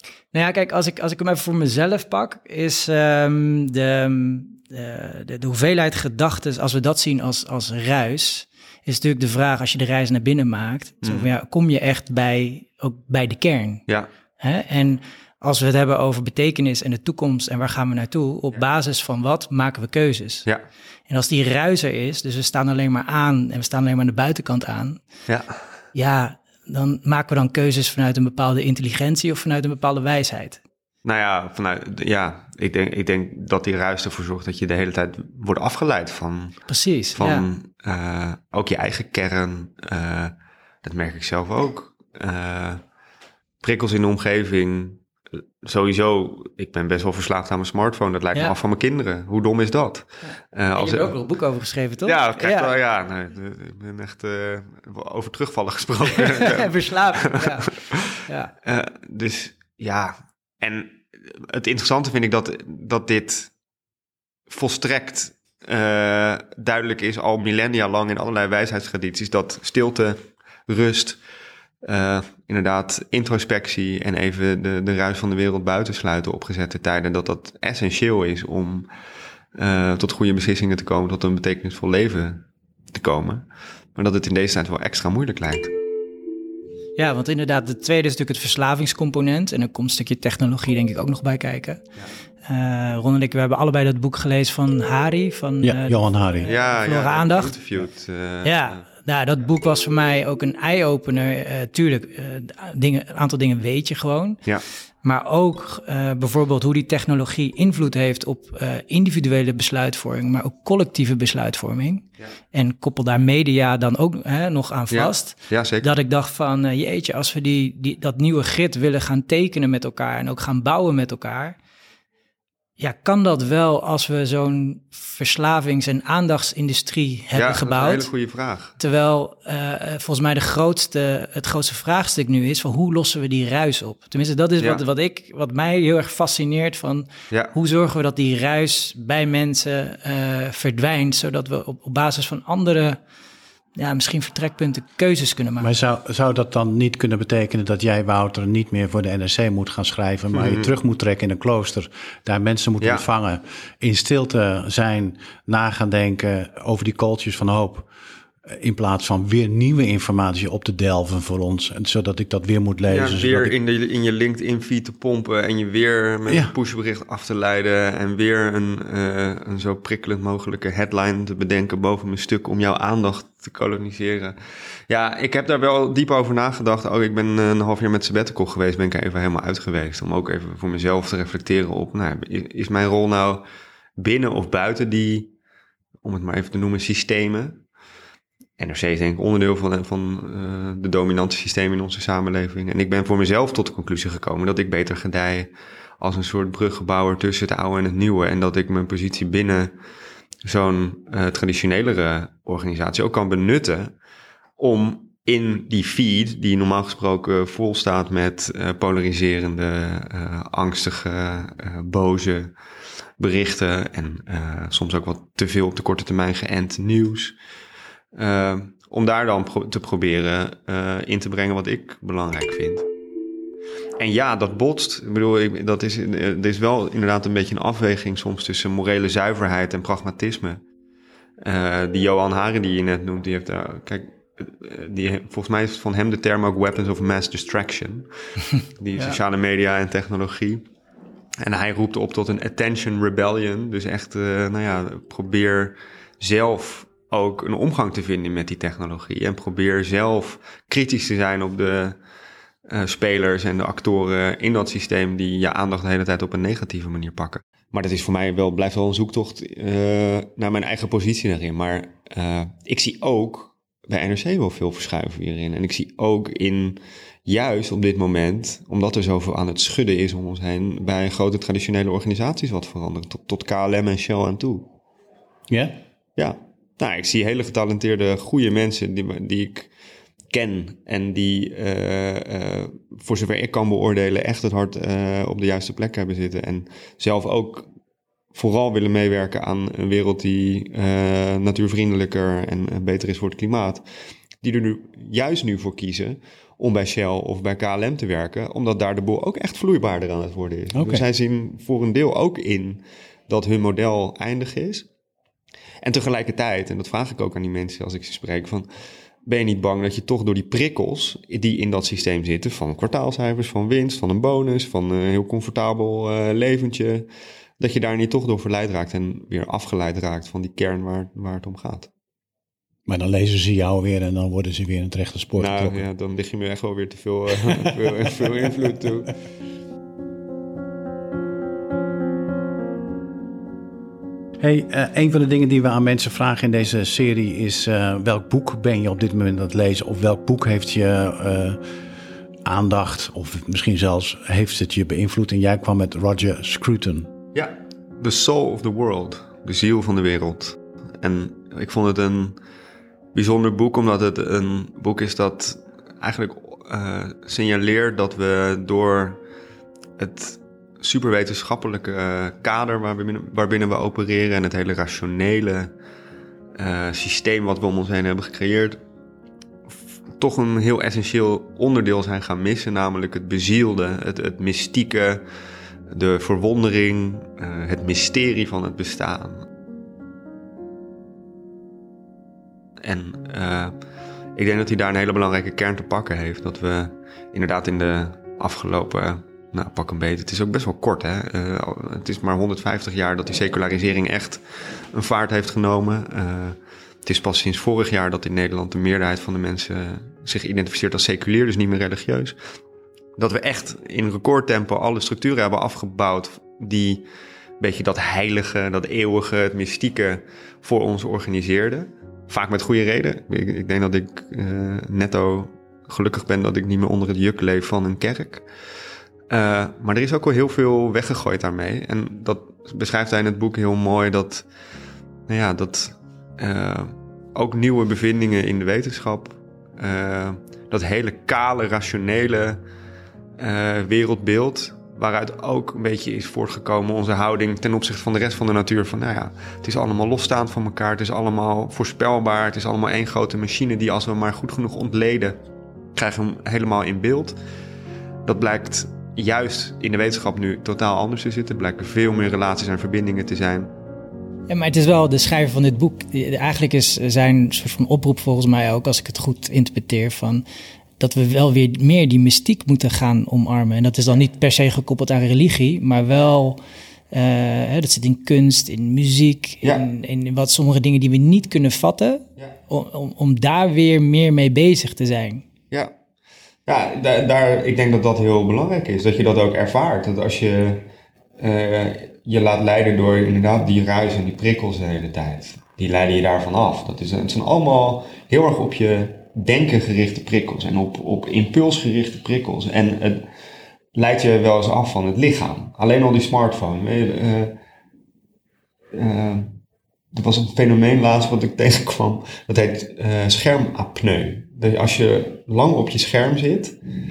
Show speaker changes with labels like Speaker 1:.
Speaker 1: nou ja, kijk, als ik, als ik hem even voor mezelf pak, is um, de, de, de, de, hoeveelheid gedachten, als we dat zien als, als ruis, is natuurlijk de vraag, als je de reis naar binnen maakt, mm. zo van, ja, kom je echt bij, ook bij de kern?
Speaker 2: Ja.
Speaker 1: Hè? En als we het hebben over betekenis en de toekomst en waar gaan we naartoe, op ja. basis van wat maken we keuzes?
Speaker 2: Ja.
Speaker 1: En als die ruizer is, dus we staan alleen maar aan en we staan alleen maar aan de buitenkant aan,
Speaker 2: ja,
Speaker 1: ja dan maken we dan keuzes vanuit een bepaalde intelligentie of vanuit een bepaalde wijsheid.
Speaker 2: Nou ja, vanuit, ja ik, denk, ik denk dat die ruis ervoor zorgt dat je de hele tijd wordt afgeleid van,
Speaker 1: Precies,
Speaker 2: van ja. uh, ook je eigen kern. Uh, dat merk ik zelf ook. Uh, prikkels in de omgeving, sowieso, ik ben best wel verslaafd aan mijn smartphone. Dat lijkt
Speaker 1: Ja.
Speaker 2: me af van mijn kinderen. Hoe dom is dat?
Speaker 1: Ja. Uh, als je hebt ook nog een boek over geschreven, toch?
Speaker 2: Ja, ja. Wel, ja nee, ik ben echt uh, over terugvallen gesproken.
Speaker 1: verslaafd, ja. ja.
Speaker 2: Uh, dus ja, en het interessante vind ik dat, dat dit volstrekt duidelijk is al millennia lang in allerlei wijsheidstradities dat stilte, rust, uh, inderdaad introspectie en even de, de ruis van de wereld buitensluiten op gezette tijden, dat dat essentieel is om uh, tot goede beslissingen te komen, tot een betekenisvol leven te komen. Maar dat het in deze tijd wel extra moeilijk lijkt.
Speaker 1: Ja, want inderdaad, de tweede is natuurlijk het verslavingscomponent. En er komt een stukje technologie denk ik ook nog bij kijken. Ja. Uh, Ron en ik, we hebben allebei dat boek gelezen van Hari. Van,
Speaker 3: ja, uh, Johan Hari.
Speaker 2: Ja, ja,
Speaker 1: aandacht.
Speaker 2: Interviewd, uh,
Speaker 1: ja, nou, dat boek was voor mij ook een eye-opener. tuurlijk, dingen, een aantal dingen weet je gewoon.
Speaker 2: Ja.
Speaker 1: Maar ook uh, bijvoorbeeld hoe die technologie invloed heeft op individuele besluitvorming, maar ook collectieve besluitvorming.
Speaker 2: Ja.
Speaker 1: En koppel daar media dan ook hè, nog aan vast.
Speaker 2: Ja, ja zeker.
Speaker 1: Dat ik dacht van, jeetje, als we die, die, dat nieuwe grid willen gaan tekenen met elkaar en ook gaan bouwen met elkaar. Ja, kan dat wel als we zo'n verslavings- en aandachtsindustrie hebben
Speaker 2: ja,
Speaker 1: gebouwd?
Speaker 2: Dat is een hele goede vraag.
Speaker 1: Terwijl uh, volgens mij de grootste, het grootste vraagstuk nu is van hoe lossen we die ruis op? Tenminste, dat is
Speaker 2: Ja.
Speaker 1: wat, wat, ik, wat mij heel erg fascineert van
Speaker 2: Ja.
Speaker 1: hoe zorgen we dat die ruis bij mensen uh, verdwijnt, zodat we op, op basis van andere, ja, misschien vertrekpunten keuzes kunnen maken.
Speaker 3: Maar zou, zou dat dan niet kunnen betekenen dat jij, Wouter, niet meer voor de NRC moet gaan schrijven, maar je terug moet trekken in een klooster, daar mensen moet
Speaker 2: Mhm. Ja.
Speaker 3: ontvangen, in stilte zijn, na gaan denken over die kooltjes van hoop, in plaats van weer nieuwe informatie op te delven voor ons, zodat ik dat weer moet lezen.
Speaker 2: Ja, weer
Speaker 3: ik-
Speaker 2: in, de, in je LinkedIn-feed te pompen en je weer met
Speaker 3: Ja.
Speaker 2: een pushbericht af te leiden en weer een, eh, een zo prikkelend mogelijke headline te bedenken boven mijn stuk om jouw aandacht te koloniseren. Ja, ik heb daar wel diep over nagedacht. Ook ik ben eh, een half jaar met sabbatical geweest, ben ik er even helemaal uit geweest. Om ook even voor mezelf te reflecteren op, nou, is mijn rol nou binnen of buiten die, om het maar even te noemen, systemen? NRC is denk ik onderdeel van, van eh, de dominante systemen in onze samenleving. En ik ben voor mezelf tot de conclusie gekomen dat ik beter gedij als een soort bruggebouwer tussen het oude en het nieuwe. En dat ik mijn positie binnen zo'n eh, traditionelere organisatie ook kan benutten om in die feed, die normaal gesproken vol staat met eh, polariserende, angstige, boze berichten en soms ook wat te veel op de korte termijn geënt nieuws. Om daar dan te proberen in te brengen wat ik belangrijk vind. En ja, dat botst. Ik bedoel, ik, dat is, er is wel inderdaad een beetje een afweging soms tussen morele zuiverheid en pragmatisme. Uh, die Johan Haren die je net noemt, die heeft daar, kijk, eh, die, volgens mij is van hem de term ook weapons of mass distraction. die sociale media en technologie. En hij roept op tot een attention rebellion. Dus echt, nou ja, probeer zelf ook een omgang te vinden met die technologie. En probeer zelf kritisch te zijn op de uh, spelers en de actoren in dat systeem die je aandacht de hele tijd op een negatieve manier pakken. Maar dat is voor mij wel, blijft wel een zoektocht uh, naar mijn eigen positie daarin. Maar uh, ik zie ook bij NRC wel veel verschuiven hierin. En ik zie ook in, juist op dit moment, omdat er zoveel aan het schudden is om ons heen, bij grote traditionele organisaties wat veranderen. Tot, tot KLM en Shell aan toe.
Speaker 3: Ja?
Speaker 2: Ja. Nou, ik zie hele getalenteerde, goede mensen die, die ik ken en die, uh, voor zover ik kan beoordelen, echt het hart uh, op de juiste plek hebben zitten. En zelf ook vooral willen meewerken aan een wereld die natuurvriendelijker en beter is voor het klimaat. Die er nu juist nu voor kiezen om bij Shell of bij KLM te werken, omdat daar de boel ook echt vloeibaarder aan het worden is. Okay. Dus zij zien voor een deel ook in dat hun model eindig is. En tegelijkertijd, en dat vraag ik ook aan die mensen als ik ze spreek, van ben je niet bang dat je toch door die prikkels die in dat systeem zitten, van kwartaalcijfers, van winst, van een bonus, van een heel comfortabel uh, leventje, dat je daar niet toch door verleid raakt en weer afgeleid raakt van die kern waar, waar het om gaat.
Speaker 3: Maar dan lezen ze jou weer en dan worden ze weer in het rechte spoor
Speaker 2: nou, ja, dan lig je me echt wel weer te veel, uh, veel, veel invloed toe.
Speaker 3: Hey, uh, een van de dingen die we aan mensen vragen in deze serie is: uh, welk boek ben je op dit moment aan het lezen? Of welk boek heeft je uh, aandacht, of misschien zelfs heeft het je beïnvloed? En jij kwam met Roger Scruton.
Speaker 2: Ja, The Soul of the World, de ziel van de wereld. En ik vond het een bijzonder boek, omdat het een boek is dat eigenlijk signaleert dat we door het superwetenschappelijke uh, kader waarbinnen, waarbinnen we opereren en het hele rationele uh, systeem wat we om ons heen hebben gecreëerd, toch een heel essentieel onderdeel zijn gaan missen, namelijk het bezielde, het, het mystieke, de verwondering, uh, het mysterie van het bestaan. En ik denk dat hij daar een hele belangrijke kern te pakken heeft. Dat we inderdaad in de afgelopen nou, pak een beet. Het is ook best wel kort. Hè? Uh, het is maar 150 jaar dat die secularisering echt een vaart heeft genomen. Uh, het is pas sinds vorig jaar dat in Nederland de meerderheid van de mensen zich identificeert als seculier, dus niet meer religieus. Dat we echt in recordtempo alle structuren hebben afgebouwd die een beetje dat heilige, dat eeuwige, het mystieke voor ons organiseerden. Vaak met goede reden. Ik, ik denk dat ik uh, netto gelukkig ben dat ik niet meer onder het juk leef van een kerk. Uh, maar er is ook wel heel veel weggegooid daarmee. En dat beschrijft hij in het boek heel mooi dat, nou ja, dat uh, ook nieuwe bevindingen in de wetenschap, uh, dat hele kale, rationele wereldbeeld, waaruit ook een beetje is voortgekomen onze houding ten opzichte van de rest van de natuur. Van nou ja, het is allemaal losstaand van elkaar, het is allemaal voorspelbaar, het is allemaal één grote machine die als we maar goed genoeg ontleden, krijgen we hem helemaal in beeld. Dat blijkt juist in de wetenschap nu totaal anders te zitten. Blijken veel meer relaties en verbindingen te zijn.
Speaker 1: Ja, maar het is wel de schrijver van dit boek. Eigenlijk is zijn soort van oproep volgens mij ook, als ik het goed interpreteer, van dat we wel weer meer die mystiek moeten gaan omarmen. En dat is dan niet per se gekoppeld aan religie, maar wel. Uh, dat zit in kunst, in muziek, in, in, wat sommige dingen die we niet kunnen vatten, ja. om, om, om daar weer meer mee bezig te zijn.
Speaker 2: Ja, ja, daar, ik denk dat dat heel belangrijk is. Dat je dat ook ervaart. Dat als je uh, je laat leiden door inderdaad die ruis en die prikkels de hele tijd. Die leiden je daarvan af. Dat is, het zijn allemaal heel erg op je denken gerichte prikkels. En op, op impuls gerichte prikkels. En het leidt je wel eens af van het lichaam. Alleen al die smartphone. Er was een fenomeen laatst wat ik tegenkwam. Dat heet uh, schermapneu. Dat als je lang op je scherm zit,